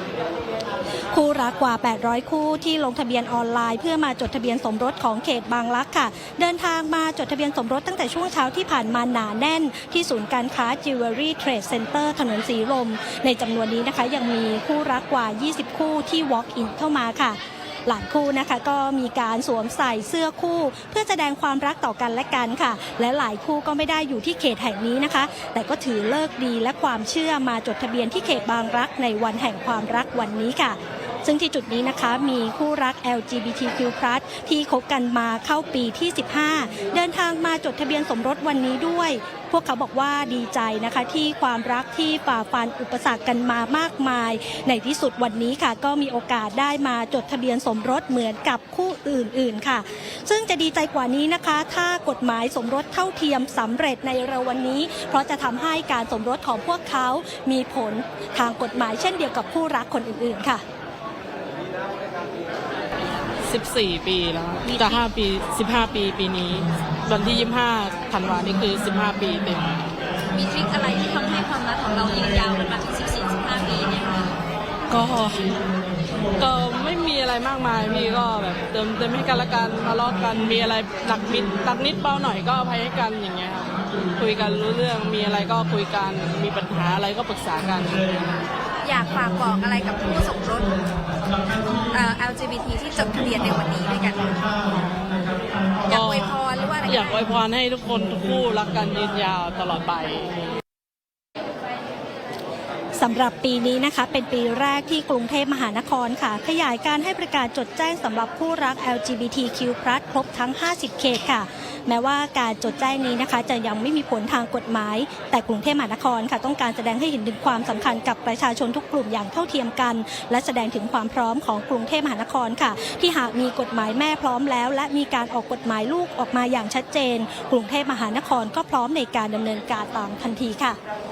คู่รักกว่า 800 คู่ที่ลงทะเบียนออนไลน์ เพื่อมาจดทะเบียนสมรสของเขตบางรักค่ะ เดินทางมาจดทะเบียนสมรสตั้งแต่ช่วงเช้าที่ผ่านมาหนาแน่น ที่ศูนย์การค้า Jewelry Trade Center ถนนสีลม ในจำนวนนี้นะคะยังมีคู่รักกว่า 20 คู่ที่ walk in เข้ามาค่ะหลายคู่นะคะก็มีการสวมใส่เสื้อคู่ เพื่อแสดงความรักต่อกันและกันค่ะ และหลายคู่ก็ไม่ได้อยู่ที่เขตแห่งนี้นะคะ แต่ก็ถือเลิกดีและความเชื่อมาจดทะเบียนที่เขตบางรักในวันแห่งความรักวันนี้ค่ะ ซึ่งที่จุดนี้นะคะมีคู่รัก LGBTQ+ ที่คบกันมาเข้าปีที่ 15 เดินทางมาจดทะเบียนสมรสวันนี้ด้วย พวกเขาบอกว่าดีใจนะคะที่ความรักที่ฝ่าฟันอุปสรรคกันมามากมาย ในที่สุดวันนี้ค่ะ ก็มีโอกาสได้มาจดทะเบียนสมรสเหมือนกับคู่อื่น ๆ ค่ะ ซึ่งจะดีใจกว่านี้นะคะ ถ้ากฎหมายสมรสเท่าเทียมสำเร็จในเร็ววันนี้ เพราะจะทำให้การสมรสของพวกเขามีผลทางกฎหมายเช่นเดียวกับคู่รักคนอื่น ๆ ค่ะ 14 ปีแล้วครับจะ 5 ปี 15 ปีปีนี้ วันที่ 25ธันวานี่คือ 15 ปีเต็มมีทริคอะไรที่ทำให้ความรักของเรายืนยาวกันมาถึง14-15 ปีเนี่ยคะก็ก็ไม่มีอะไรมากมายพี่ก็แบบเติมเต็มให้กันละกันทะเลาะกันมีอะไรหนักนิดหนักนิดเบาหน่อยก็อภัยให้กันอย่างเงี้ยครับคุยกันรู้เรื่องมีอะไรก็คุยกันมีปัญหาอะไรก็ปรึกษากัน อยากฝากบอกอะไรกับผู้สมรส เอ่อ LGBT ที่จดทะเบียนในวันนี้ด้วยกันอยากอวยพรหรือว่าอะไร อยากอวยพรให้ทุกคนทุกคู่รักกันยืนยาวตลอดไป สำหรับปีนี้นะคะ เป็นปีแรกที่กรุงเทพมหานครค่ะ ขยายการให้ประกาศจดแจ้งสำหรับผู้รัก LGBTQ+ ครบทั้ง 50 เขตค่ะ แม้ว่าการจดแจ้งนี้นะคะ จะยังไม่มีผลทางกฎหมาย แต่กรุงเทพมหานครค่ะ ต้องการแสดงให้เห็นถึงความสำคัญกับประชาชนทุกกลุ่มอย่างเท่าเทียมกัน และแสดงถึงความพร้อมของกรุงเทพมหานครค่ะ ที่หากมีกฎหมายแม่พร้อมแล้ว และมีการออกกฎหมายลูกออกมาอย่างชัดเจน กรุงเทพมหานครก็พร้อมในการดำเนินการตามทันทีค่ะ